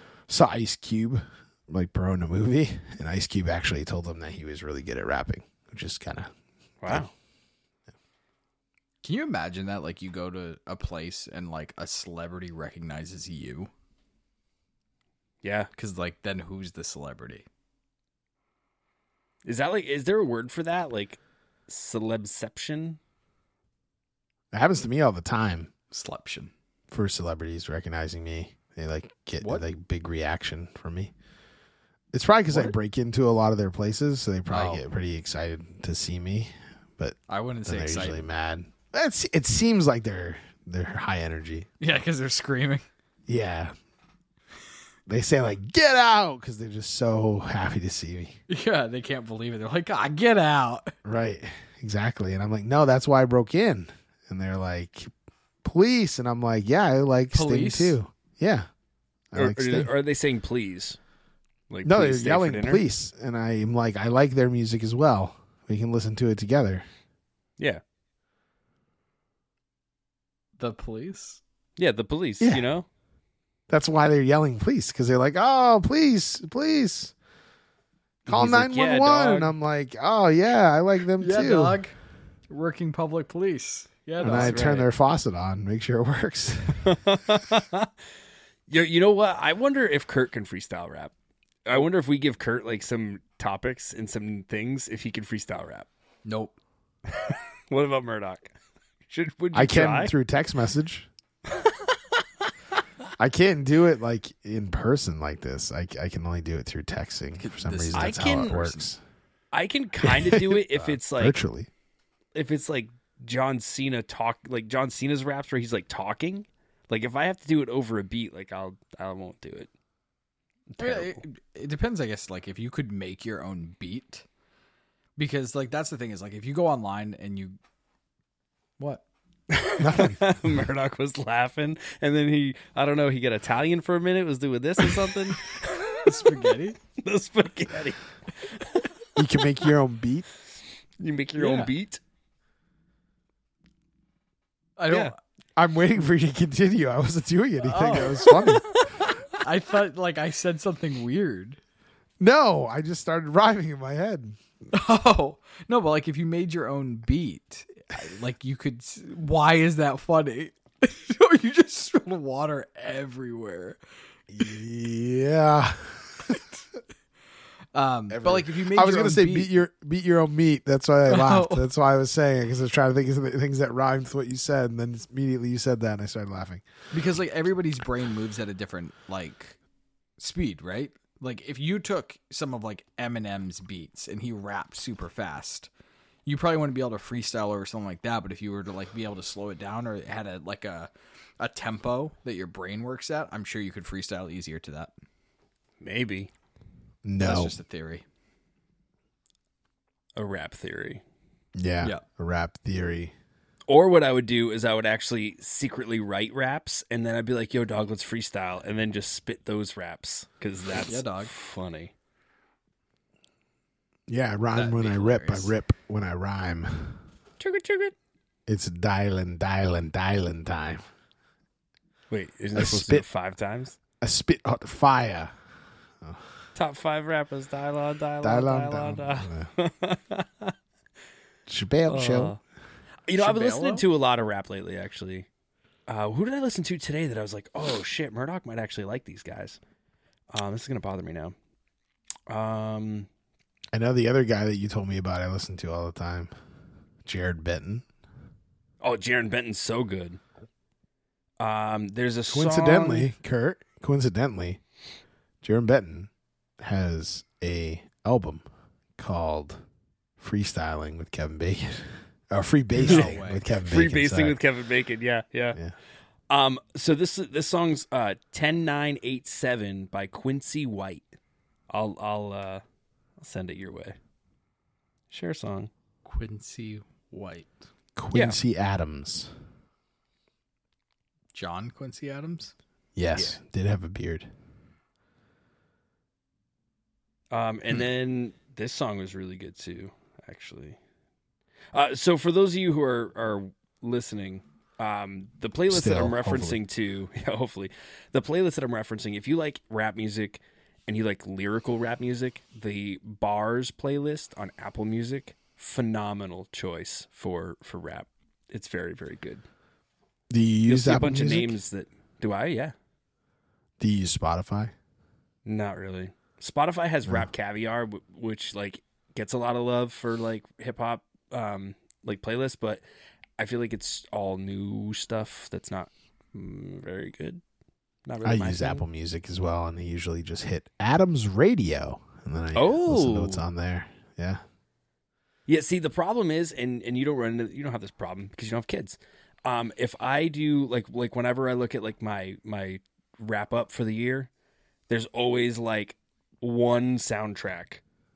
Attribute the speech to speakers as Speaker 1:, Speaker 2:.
Speaker 1: saw Ice Cube like pro in a movie, and Ice Cube actually told him that he was really good at rapping, which is kind of.
Speaker 2: Wow.
Speaker 3: Can you imagine that? Like you go to a place and like a celebrity recognizes you,
Speaker 2: Yeah.
Speaker 3: because like then who's the celebrity?
Speaker 2: Is that like? Is there a word for that? Like celebception?
Speaker 1: It happens to me all the time
Speaker 3: Sleption.
Speaker 1: for celebrities recognizing me. They like get
Speaker 3: What?
Speaker 1: like big reaction from me. It's probably because I
Speaker 3: What?
Speaker 1: break into a lot of their places, so they probably
Speaker 3: Oh.
Speaker 1: get pretty excited to see me. But
Speaker 3: I wouldn't
Speaker 1: then
Speaker 3: say
Speaker 1: they're
Speaker 3: excited.
Speaker 1: usually mad. That's it. Seems like they're they're high energy.
Speaker 3: Yeah, because they're screaming.
Speaker 1: Yeah, they say like "get out" because they're just so happy to see me.
Speaker 3: Yeah, they can't believe it. They're like, God, get out.
Speaker 1: Right, exactly. And I'm like, no, that's why I broke in. And they're like, police. And I'm like, yeah, I like
Speaker 3: Police?
Speaker 1: Sting too. Yeah, I
Speaker 2: Or,
Speaker 1: like
Speaker 2: or-
Speaker 1: Sting.
Speaker 2: or are they saying please? Like
Speaker 1: No,
Speaker 2: please
Speaker 1: they're
Speaker 2: stay for
Speaker 1: yelling
Speaker 2: dinner?
Speaker 1: police, and I'm like, I like their music as well. We can listen to it together.
Speaker 2: Yeah,
Speaker 3: The police.
Speaker 2: yeah. The police.
Speaker 1: Yeah.
Speaker 2: You know.
Speaker 1: That's why they're yelling police because they're like, oh, please, please, call
Speaker 2: He's like,
Speaker 1: nine one
Speaker 2: "Yeah,
Speaker 1: one.
Speaker 2: dog.
Speaker 1: And I'm like, oh yeah, I like them
Speaker 3: Yeah,
Speaker 1: too.
Speaker 3: dog. Working public police. Yeah,
Speaker 1: And
Speaker 3: dog.
Speaker 1: I turn
Speaker 2: right.
Speaker 1: their faucet on, make sure it works.
Speaker 2: you, you know what? I wonder if Kurt can freestyle rap. I wonder if we give Kurt like some topics and some things if he can freestyle rap.
Speaker 3: Nope.
Speaker 2: What about Murdoch? Should would you
Speaker 1: I can
Speaker 2: try?
Speaker 1: through text message. I can't do it like in person like this. I, I can only do it through texting for some
Speaker 3: This-
Speaker 1: reason.
Speaker 2: I
Speaker 1: That's how
Speaker 2: can-
Speaker 1: it works
Speaker 2: I can kind of do it
Speaker 1: Uh,
Speaker 2: if it's like
Speaker 1: virtually.
Speaker 2: if it's like John Cena talk like John Cena's raps where he's like talking. Like if I have to do it over a beat, like I'll I won't do it.
Speaker 3: I mean,
Speaker 2: Terrible.
Speaker 3: It, it depends, I guess. Like if you could make your own beat, because like that's the thing is like if you go online and you, what?
Speaker 2: Murdoch was laughing, and then he I don't know he got Italian for a minute was doing this or something.
Speaker 3: Spaghetti.
Speaker 2: the spaghetti.
Speaker 1: You can make your own beat.
Speaker 2: You make your
Speaker 3: Yeah.
Speaker 2: own beat.
Speaker 3: I don't.
Speaker 2: Yeah.
Speaker 1: I'm waiting for you to continue. I wasn't doing anything. That was
Speaker 3: Oh.
Speaker 1: funny.
Speaker 3: I thought like I said something weird.
Speaker 1: no, I just started rhyming in my head.
Speaker 3: Oh no, but like if you made your own beat, I- like you could. s- Why is that funny? you just spilled water everywhere.
Speaker 1: Yeah.
Speaker 3: Um, but like if you made,
Speaker 1: I was
Speaker 3: your
Speaker 1: gonna
Speaker 3: own
Speaker 1: say
Speaker 3: beat,
Speaker 1: beat your beat your own meat. That's why I laughed.
Speaker 3: Oh.
Speaker 1: That's why I was saying because I was trying to think of some things that rhymed with what you said, and then immediately you said that, and I started laughing.
Speaker 3: because like everybody's brain moves at a different like speed, right? Like if you took some of like Eminem's beats and he rapped super fast, you probably wouldn't be able to freestyle or something like that. But if you were to like be able to slow it down or it had a like a a tempo that your brain works at, I'm sure you could freestyle easier to that.
Speaker 2: Maybe
Speaker 3: That's
Speaker 1: No,
Speaker 3: just a theory.
Speaker 2: a rap theory.
Speaker 1: yeah,
Speaker 3: Yeah.
Speaker 1: rap theory.
Speaker 2: Or what I would do is I would actually secretly write raps, and then I'd be like, "Yo, dog, let's freestyle," and then just spit those raps because that's
Speaker 3: Yeah, dog.
Speaker 2: funny.
Speaker 1: Yeah, I rhyme
Speaker 3: That'd
Speaker 1: when
Speaker 3: be
Speaker 1: I rip. I
Speaker 3: hilarious.
Speaker 1: rip when I rhyme.
Speaker 2: Chugga chugga.
Speaker 1: It's dialing, dialing, dialing time.
Speaker 2: Wait, isn't
Speaker 1: I
Speaker 2: that supposed to do it
Speaker 1: spit-
Speaker 2: five times?
Speaker 1: I spit hot fire.
Speaker 2: Top five rappers, dialogue,
Speaker 3: Oh,
Speaker 2: dialogue,
Speaker 1: Dialing,
Speaker 2: dialogue, dialogue.
Speaker 1: dialing.
Speaker 2: Uh,
Speaker 1: Shabam
Speaker 3: Oh.
Speaker 1: show.
Speaker 2: You know, I've been listening
Speaker 3: Shabello?
Speaker 2: to a lot of rap lately, actually. Uh, who did I listen to today that I was like, oh shit, Murdoch might actually like these guys? Um, this is gonna bother me now. Um,
Speaker 1: I know the other guy that you told me about. I listen to all the time. Jared Benton.
Speaker 2: oh, Jaron Benton's so good. Um, there's a song-
Speaker 1: Coincidentally, Kurt. Coincidentally, Jaron Benton has a album called "Freestyling with Kevin Bacon" or "Free Basing
Speaker 3: way.
Speaker 1: with Kevin
Speaker 2: free
Speaker 1: Bacon."
Speaker 2: basing
Speaker 1: sorry.
Speaker 2: with Kevin Bacon. Yeah, yeah.
Speaker 1: Yeah.
Speaker 2: Um, so this this song's uh ten nine eight seven by Quincy White. I'll I'll uh I'll send it your way. Share a song.
Speaker 3: Quincy White,
Speaker 1: Quincy Adams.
Speaker 3: John Quincy Adams.
Speaker 1: Yes, did have a beard.
Speaker 2: Um,
Speaker 1: Hmm.
Speaker 2: and then this song was really good too, actually. Uh, so for those of you who are are listening, um, the playlist that
Speaker 1: Still,
Speaker 2: I'm referencing to, yeah, hopefully, the playlist that I'm referencing. If you like rap music and you like lyrical rap music, the Bars playlist on Apple Music, phenomenal choice for for rap. It's very very good.
Speaker 1: Do you
Speaker 2: You'll
Speaker 1: use
Speaker 2: see a
Speaker 1: Apple
Speaker 2: bunch
Speaker 1: Music?
Speaker 2: of names that do I? Yeah,
Speaker 1: Do you use Spotify?
Speaker 2: Not really. Spotify has Rap Caviar, wh- which like gets a lot of love for like hip hop um like playlists, but I feel like it's all new stuff that's not mm, very good. Not really.
Speaker 1: I
Speaker 2: my
Speaker 1: use
Speaker 2: thing.
Speaker 1: Apple Music as well, and I usually just hit Adams Radio, and then I listen to what's
Speaker 2: Oh.
Speaker 1: on there. Yeah,
Speaker 2: Yeah. See, the problem is, and and you don't run into you don't have this problem because you don't have kids. Um, if I do like like whenever I look at like my my wrap up for the year, there's always like one soundtrack